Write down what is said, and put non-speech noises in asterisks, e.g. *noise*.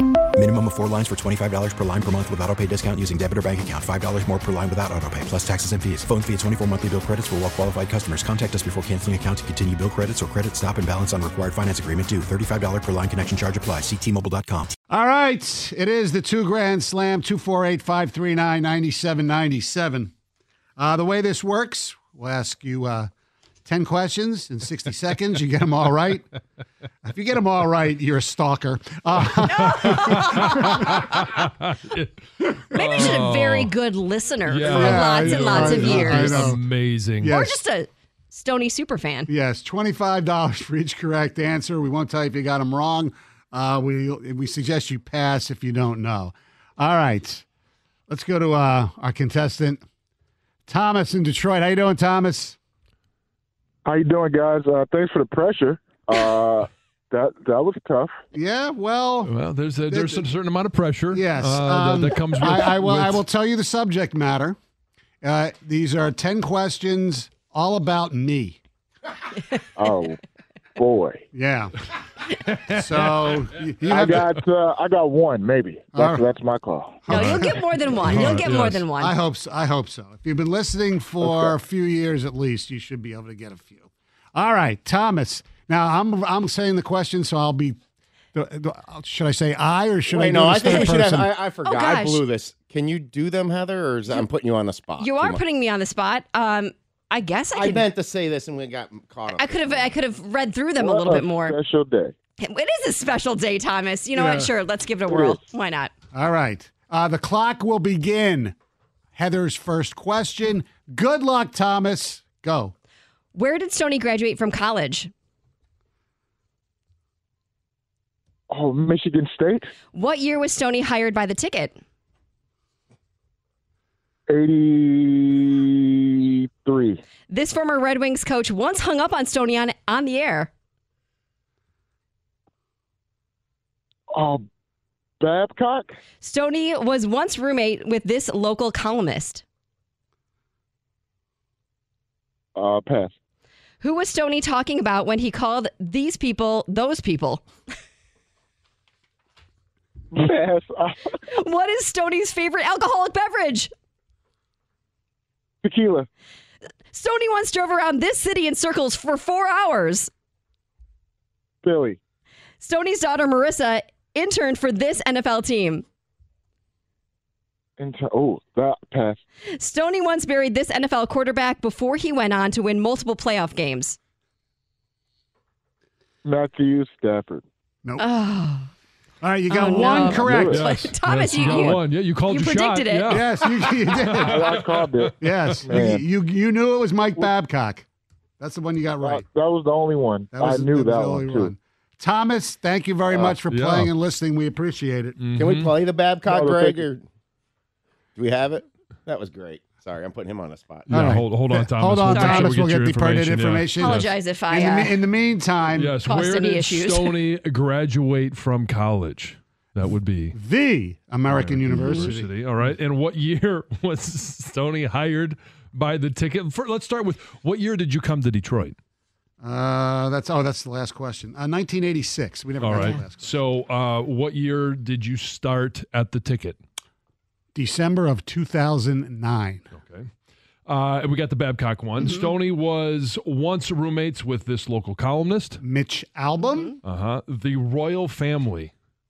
Minimum of four lines for $25 per line per month with auto pay discount using debit or bank account. $5 more per line without auto pay, plus taxes and fees. Phone fee at 24 monthly bill credits for all well qualified customers. Contact us before canceling account to continue bill credits or credit stop and balance on required finance agreement due. $35 per line connection charge apply. Ctmobile.com. All right. It is the two grand slam, 248 539 9797. Uh, The way this works, we'll ask you uh, 10 questions in 60 seconds. You get them all right. If you get them all right, you're a stalker. Uh, Maybe she's a very good listener for lots and lots of years. Oh. I know. Amazing. Yeah. Or Yes. just a Stony super fan. yes, $25 for each correct answer. We won't tell you if you got them wrong. Uh, we, we suggest you pass if you don't know. All right. Let's go to uh, our contestant, Thomas in Detroit. How you doing, Thomas? How you doing, guys? Uh, thanks for the pressure. *laughs* Uh, that that was tough. Yeah, well, Well, there's a, Uh, there's a certain amount of pressure. Yes, uh, um, that, that comes with. I, I will. I with- will tell you the subject matter. Uh, these are ten questions all about me. Oh boy, *laughs* Yeah. so you, *laughs* you I have. to- got uh, I got one maybe. That's All right. that's my call. No, you'll get more than one. You'll get more than one. I hope. So, I hope so. If you've been listening for a few years at least, you should be able to get a few. All right, Thomas. Now I'm I'm saying the question, so I'll be. the- the- Should I say I or should I? Wait, do no, this I think third we should have. person? I, I forgot. I Oh, gosh. blew this. Can you do them, Heather, or is I'm putting you on the spot? you too are much? putting me on the spot. Um, I guess I I could. meant to say this, and we got caught up. I could have. I could have read through them a little bit more. Special day. It is a special day, Thomas. You know what? Sure, let's give it a whirl. Why not? All right. Uh, the clock will begin. Heather's first question. Good luck, Thomas. Go. Where did Stony graduate from college? Oh, Michigan State, What year was Stony hired by the ticket? eighty three. This former Red Wings coach once hung up on Stony on, on the air. Oh, Babcock. Stony was once roommate with this local columnist. Uh, pass. *laughs* Who was Stony talking about when he called these people those people? Pass. *laughs* Uh, What is Stony's favorite alcoholic beverage? tequila. Stony once drove around this city in circles for four hours. Billy. Stony's daughter Marissa interned for this NFL team. And oh, that pass. Stony once buried this NFL quarterback before he went on to win multiple playoff games. Matthew Stafford. Nope. Oh. All right, you got Oh, one no. correct. Yes. Yes, Thomas, yes, you- got you- one. Yeah, you called you your shot. predicted it. Yeah. Yes, you, you *laughs* did. I, I called it. Yes, Man. you, you you knew it was Mike Babcock. That's the one you got right. That was the only one. That was, I knew was that the one only too. Thomas, thank you very much for yeah. playing and listening. We appreciate it. Can we play the Babcock, No, Greg? thank you. Or do we have it? That was great. Sorry, I'm putting him on the spot. Yeah, All right. hold, hold on, Thomas. Hold on, We'll make sure Thomas. we we'll your get the pertinent yeah. information. Apologize if I. In, the, Uh, me- in the meantime, Yes, Cost where any *laughs* did issues. Stoney graduate from college? That would be the American University. All right, and what year *laughs* was Stoney hired by the ticket? For, let's start with what year did you come to Detroit? Uh, that's oh, that's the last question. Uh, 1986. We never All got right. to the last. Question. So, uh, what year did you start at the ticket? December of 2009. Okay. Uh, we got the Babcock one. Stoney was once roommates with this local columnist. Mitch Album. Uh huh. The royal family.